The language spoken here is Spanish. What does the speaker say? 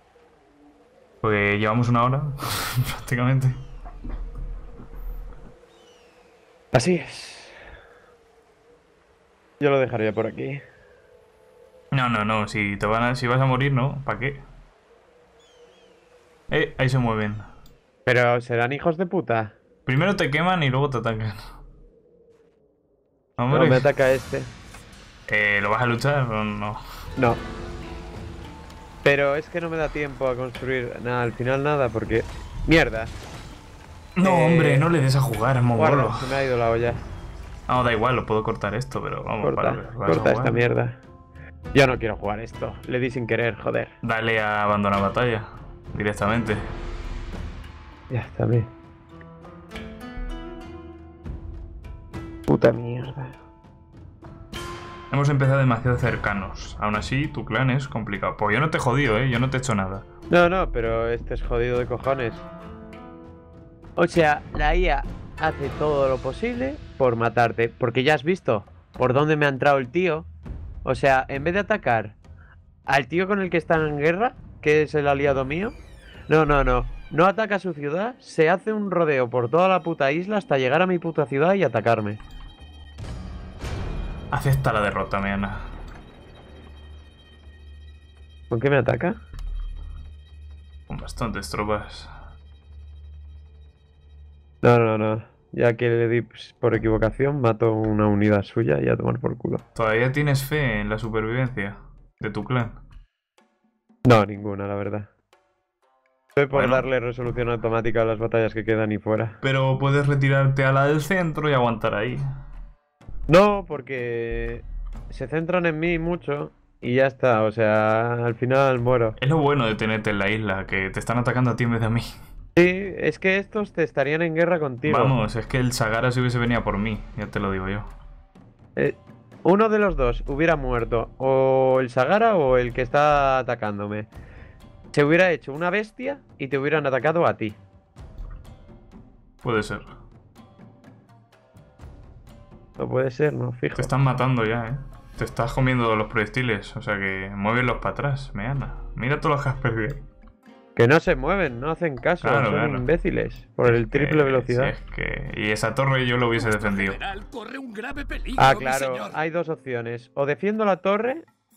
Porque llevamos una hora, prácticamente. Así es. Yo lo dejaría por aquí. No, no, no. Si te van a, si vas a morir, no. ¿Para qué? Eh, ahí se mueven. Pero serán hijos de puta. Primero te queman y luego te atacan. No Hombre, me ataca este. eh, ¿lo vas a luchar o no? No. Pero es que no me da tiempo a construir nada, al final nada, porque. ¡Mierda! No, Eh, hombre, no le des a jugar, mongolo. Se me ha ido la olla. No, da igual, lo puedo cortar esto, pero vamos, Corta, para corta esta mierda. Yo no quiero jugar esto. Le di sin querer, joder. Dale a abandonar batalla directamente. Ya está bien. Puta mierda. Hemos empezado demasiado cercanos. Aún así, tu clan es complicado. Pues yo no te he jodido, ¿eh? Yo no te he hecho nada. No, no, pero este es jodido de cojones. O sea, la IA hace todo lo posible por matarte. Porque ya has visto por dónde me ha entrado el tío. O sea, en vez de atacar al tío con el que están en guerra, que es el aliado mío. No, no, no. No ataca a su ciudad, se hace un rodeo por toda la puta isla hasta llegar a mi puta ciudad y atacarme. Acepta la derrota, Meana. ¿Con qué me ataca? Con bastantes tropas. No, no, no. Ya que le di pues, por equivocación, mato una unidad suya y a tomar por culo. ¿Todavía tienes fe en la supervivencia de tu clan? No, ninguna, la verdad. Estoy por Bueno. darle resolución automática a las batallas que quedan y fuera. Pero puedes retirarte a la del centro y aguantar ahí. No, porque se centran en mí mucho y ya está. O sea, al final muero. Es lo bueno de tenerte en la isla, que te están atacando a ti en vez de a mí. Sí, es que estos te estarían en guerra contigo. Vamos, es que el Sagara si hubiese venido por mí, ya te lo digo yo. Eh, uno de los dos hubiera muerto, o el Sagara o el que está atacándome. Se hubiera hecho una bestia y te hubieran atacado a ti. Puede ser. No puede ser, no, fijo. Te están matando ya, ¿eh? Te estás comiendo los proyectiles, o sea que muévelos para atrás, Meana. Mira todos los que has perdido. Que no se mueven, no hacen caso, Claro, son claro. imbéciles. Por el triple Eh, velocidad. si es que... Y esa torre yo lo hubiese defendido. General corre un grave peligro, Ah, mi claro, señor. hay dos opciones. O defiendo la torre,